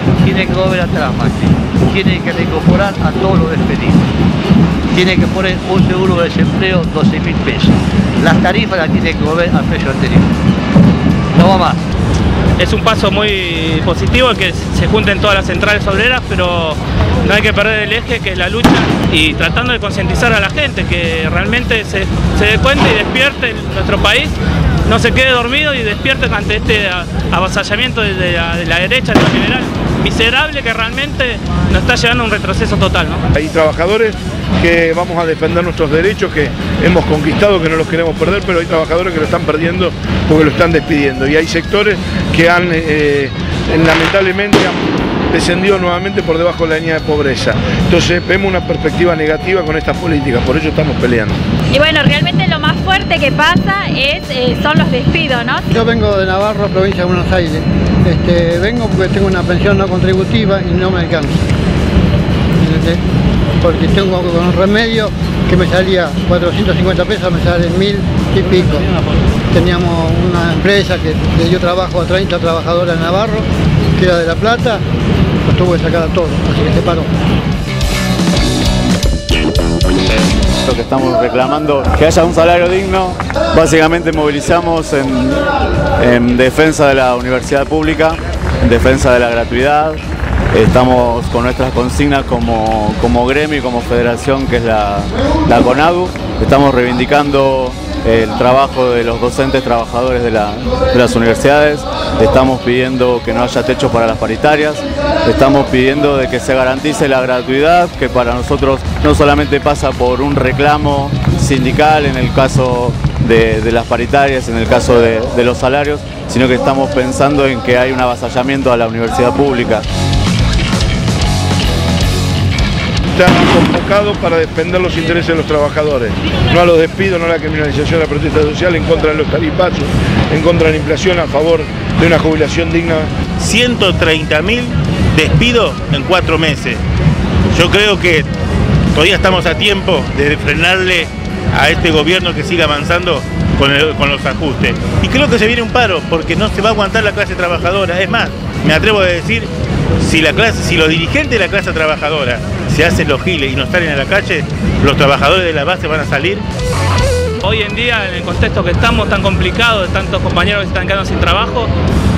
Tiene que volver atrás, Macri. Tiene que reincorporar a todos los despedidos. Tiene que poner un seguro de desempleo 12 mil pesos. Las tarifas las tiene que volver al precio anterior. No va más es un paso muy positivo que se junten todas las centrales obreras, pero no hay que perder el eje que es la lucha y tratando de concientizar a la gente que realmente se, dé cuenta y despierte nuestro país, no se quede dormido y despierte ante este avasallamiento de la, de la derecha en general miserable que realmente nos está llevando a un retroceso total. Hay trabajadores que vamos a defender nuestros derechos que hemos conquistado, que no los queremos perder, pero hay trabajadores que lo están perdiendo porque lo están despidiendo. Y hay sectores que han, eh, lamentablemente, han descendido nuevamente por debajo de la línea de pobreza. Entonces vemos una perspectiva negativa con estas políticas, por ello estamos peleando. Y bueno, realmente lo más fuerte que pasa es, eh, son los despidos, ¿no? Yo vengo de Navarro, provincia de Buenos Aires. Este, vengo porque tengo una pensión no contributiva y no me alcanza porque tengo un remedio que me salía 450 pesos, me sale mil y pico. Teníamos una empresa que, dio trabajo a 30 trabajadores en Navarro, que era de La Plata, pues tuve que sacar a todos, así que se paró. Lo que estamos reclamando, que haya un salario digno, básicamente movilizamos en, en defensa de la universidad pública, en defensa de la gratuidad, Estamos con nuestras consignas como, como gremio y como federación que es la, la CONADU. Estamos reivindicando el trabajo de los docentes trabajadores de, las universidades, estamos pidiendo que no haya techo para las paritarias, estamos pidiendo de que se garantice la gratuidad, que para nosotros no solamente pasa por un reclamo sindical en el caso de, las paritarias, en el caso de, de los salarios, sino que estamos pensando en que hay un avasallamiento a la universidad pública. Está convocado para defender los intereses de los trabajadores, no a los despidos, no a la criminalización de la protesta social, en contra de los tarifazos, en contra de la inflación, a favor de una jubilación digna. 130.000 despidos en cuatro meses. Yo creo que todavía estamos a tiempo de frenarle a este gobierno que siga avanzando con, con, los ajustes. Y creo que se viene un paro, porque no se va a aguantar la clase trabajadora. Es más, me atrevo a decir, si, la clase, si los dirigentes de la clase trabajadora se hacen los giles y no salen a la calle, los trabajadores de la base van a salir. Hoy en día, en el contexto que estamos tan complicado, de tantos compañeros que se están quedando sin trabajo,